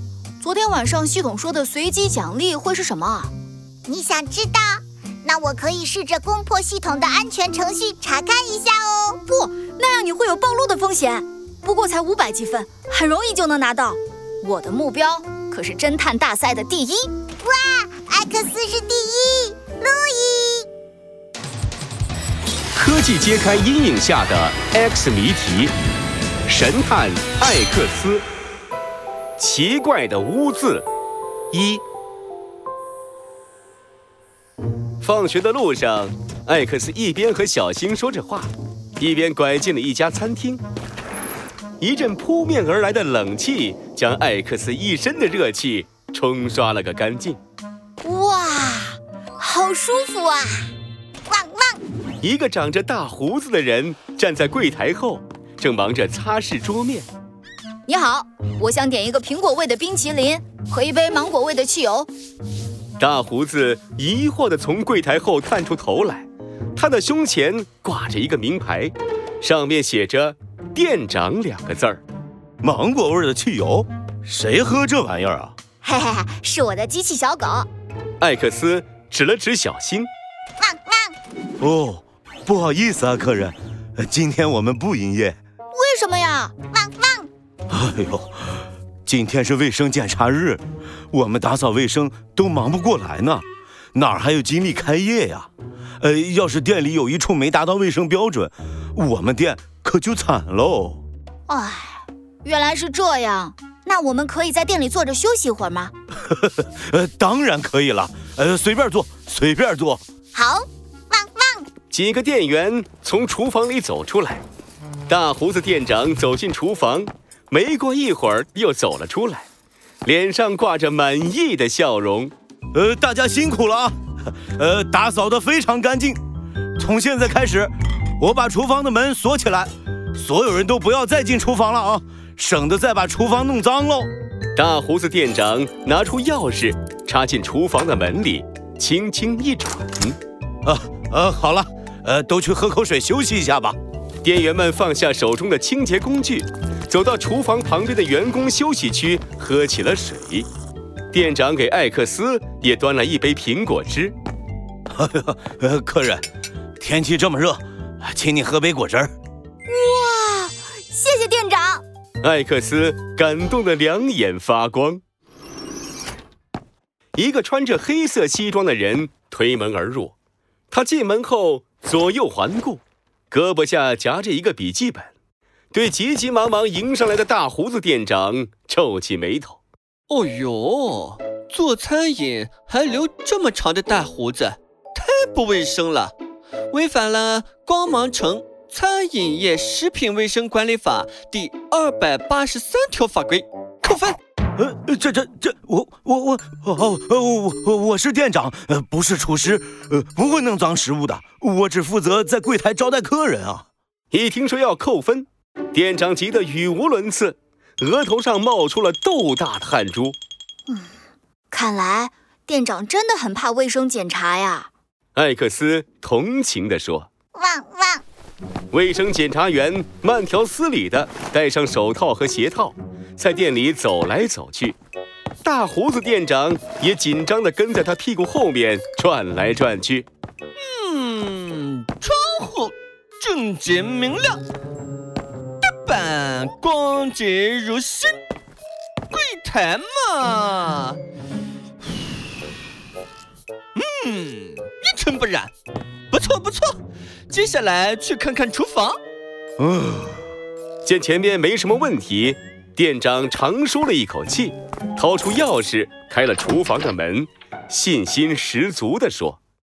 昨天晚上系统说的随机奖励会是什么啊？你想知道？那我可以试着攻破系统的安全程序查看一下哦。不，那样你会有暴露的风险。不过才五百积分，很容易就能拿到。我的目标可是侦探大赛的第一。哇，艾克斯是第一，路易。科技揭开阴影下的 X 谜题，神探艾克斯，奇怪的污渍一。放学的路上，艾克斯一边和小星说着话，一边拐进了一家餐厅。一阵扑面而来的冷气将艾克斯一身的热气冲刷了个干净。哇，好舒服啊！汪汪！一个长着大胡子的人站在柜台后，正忙着擦拭桌面。你好，我想点一个苹果味的冰淇淋和一杯芒果味的汽油。大胡子疑惑地从柜台后探出头来，他的胸前挂着一个名牌，上面写着“店长”两个字儿。芒果味的汽油，谁喝这玩意儿啊？嘿嘿嘿，是我的机器小狗。艾克斯指了指小新。汪汪。哦，不好意思啊，客人，今天我们不营业。为什么呀？汪汪。哎呦。今天是卫生检查日，我们打扫卫生都忙不过来呢，哪还有精力开业呀？呃，要是店里有一处没达到卫生标准，我们店可就惨喽。哎，原来是这样，那我们可以在店里坐着休息一会儿吗？呃，当然可以了，呃，随便坐，随便坐。好，汪汪。几个店员从厨房里走出来，大胡子店长走进厨房。没过一会儿，又走了出来，脸上挂着满意的笑容。呃，大家辛苦了啊！呃，打扫的非常干净。从现在开始，我把厨房的门锁起来，所有人都不要再进厨房了啊，省得再把厨房弄脏喽。大胡子店长拿出钥匙，插进厨房的门里，轻轻一转。啊，呃，好了，呃，都去喝口水休息一下吧。店员们放下手中的清洁工具。走到厨房旁边的员工休息区，喝起了水。店长给艾克斯也端了一杯苹果汁。呃，客人，天气这么热，请你喝杯果汁儿。哇，谢谢店长！艾克斯感动得两眼发光。一个穿着黑色西装的人推门而入，他进门后左右环顾，胳膊下夹着一个笔记本。对急急忙忙迎上来的大胡子店长皱起眉头。哦呦，做餐饮还留这么长的大胡子，太不卫生了，违反了光芒城餐饮业食品卫生管理法第二百八十三条法规，扣分。呃，这这这，我我我哦哦我我是店长，呃，不是厨师，呃，不会弄脏食物的，我只负责在柜台招待客人啊。一听说要扣分。店长急得语无伦次，额头上冒出了豆大的汗珠。嗯，看来店长真的很怕卫生检查呀。艾克斯同情地说：“汪汪！”卫生检查员慢条斯理地戴上手套和鞋套，在店里走来走去。大胡子店长也紧张地跟在他屁股后面转来转去。嗯，窗户整洁明亮。板光洁如新，柜台嘛，嗯，一尘不染，不错不错。接下来去看看厨房。嗯，见前面没什么问题，店长长舒了一口气，掏出钥匙开了厨房的门，信心十足地说：“